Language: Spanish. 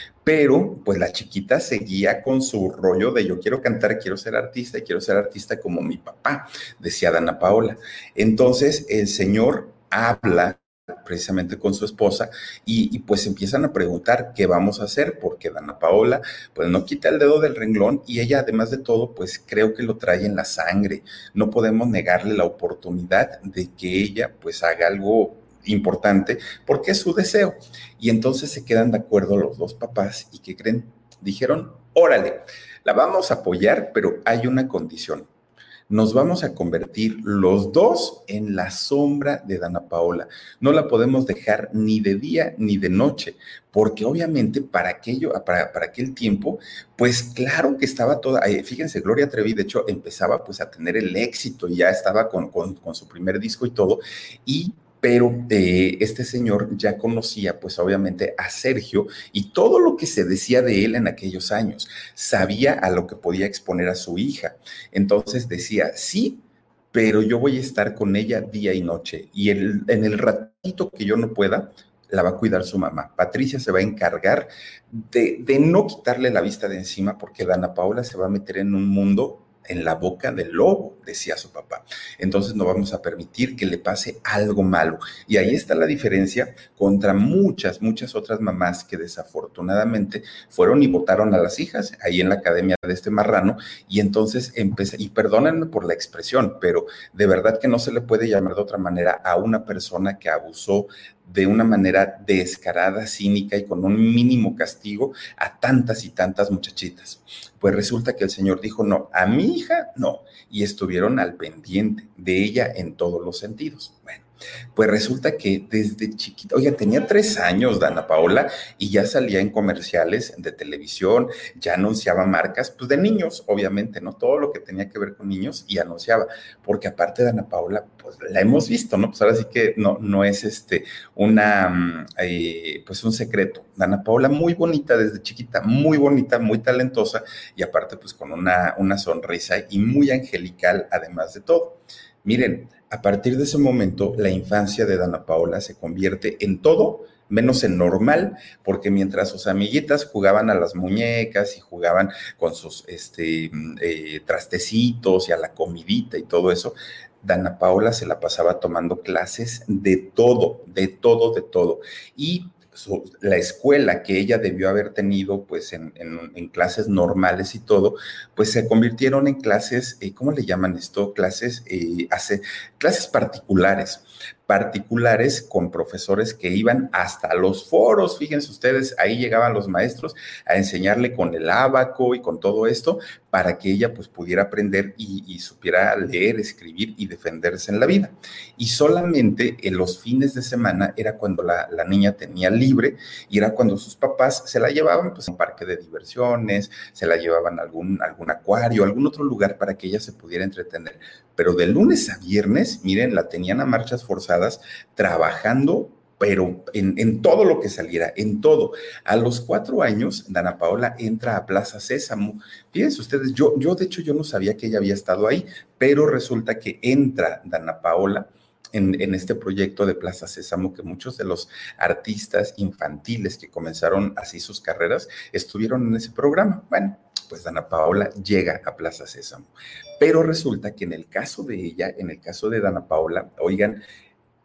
Pero pues la chiquita seguía con su rollo de yo quiero cantar, quiero ser artista y quiero ser artista como mi papá, decía Dana Paola. Entonces el señor habla precisamente con su esposa y, y, pues empiezan a preguntar qué vamos a hacer porque Dana Paola pues no quita el dedo del renglón y ella además de todo pues creo que lo trae en la sangre no podemos negarle la oportunidad de que ella pues haga algo importante porque es su deseo. Y entonces se quedan de acuerdo los dos papás y que creen dijeron órale la vamos a apoyar pero hay una condición. Nos vamos a convertir los dos en la sombra de Dana Paola. No la podemos dejar ni de día ni de noche, porque obviamente para aquello, para, para aquel tiempo, pues claro que estaba toda, fíjense, Gloria Trevi de hecho empezaba pues a tener el éxito, ya estaba con, con, con su primer disco y todo, y pero eh, este señor ya conocía pues obviamente a Sergio y todo lo que se decía de él en aquellos años, sabía a lo que podía exponer a su hija. Entonces decía, sí, pero yo voy a estar con ella día y noche y en el ratito que yo no pueda, la va a cuidar su mamá. Patricia se va a encargar de, de no quitarle la vista de encima porque Dana Paula se va a meter en un mundo en la boca del lobo, decía su papá. Entonces no vamos a permitir que le pase algo malo. Y ahí está la diferencia contra muchas, muchas otras mamás que desafortunadamente fueron y votaron a las hijas ahí en la academia de este marrano. Y entonces empecé, y perdónenme por la expresión, pero de verdad que no se le puede llamar de otra manera a una persona que abusó de una manera descarada, cínica y con un mínimo castigo a tantas y tantas muchachitas. Pues resulta que el Señor dijo, no, a mi hija no, y estuvieron al pendiente de ella en todos los sentidos. Bueno, Pues resulta que desde chiquita, oye, tenía tres años Dana Paola y ya salía en comerciales de televisión, ya anunciaba marcas, pues de niños, obviamente, ¿no? Todo lo que tenía que ver con niños y anunciaba, porque aparte de Dana Paola, pues la hemos visto, ¿no? Pues ahora sí que no, no es este una, mm, eh, pues un secreto. Dana Paola muy bonita desde chiquita, muy bonita, muy talentosa y aparte pues con una, una sonrisa y muy angelical además de todo. Miren, a partir de ese momento, la infancia de Dana Paola se convierte en todo menos en normal, porque mientras sus amiguitas jugaban a las muñecas y jugaban con sus este, eh, trastecitos y a la comidita y todo eso, Dana Paola se la pasaba tomando clases de todo, de todo, de todo. Y la escuela que ella debió haber tenido, pues en, clases normales y todo, pues se convirtieron en clases, eh, ¿cómo le llaman esto? Clases, eh, hace, clases particulares particulares con profesores que iban hasta los foros, fíjense ustedes, ahí llegaban los maestros a enseñarle con el abaco y con todo esto para que ella pues pudiera aprender y, supiera leer, escribir y defenderse en la vida. Y solamente en los fines de semana era cuando la, niña tenía libre y era cuando sus papás se la llevaban pues a un parque de diversiones, se la llevaban a algún, algún acuario, algún otro lugar para que ella se pudiera entretener. Pero de lunes a viernes, miren, la tenían a marchas forzadas trabajando, pero en, todo lo que saliera, en todo. A los cuatro años, Dana Paola entra a Plaza Sésamo. Fíjense ustedes, yo, yo de hecho yo no sabía que ella había estado ahí, pero resulta que entra Dana Paola. En, en, este proyecto de Plaza Sésamo, que muchos de los artistas infantiles que comenzaron así sus carreras estuvieron en ese programa. Bueno, pues Dana Paola llega a Plaza Sésamo. Pero resulta que en el caso de ella, en el caso de Dana Paola, oigan,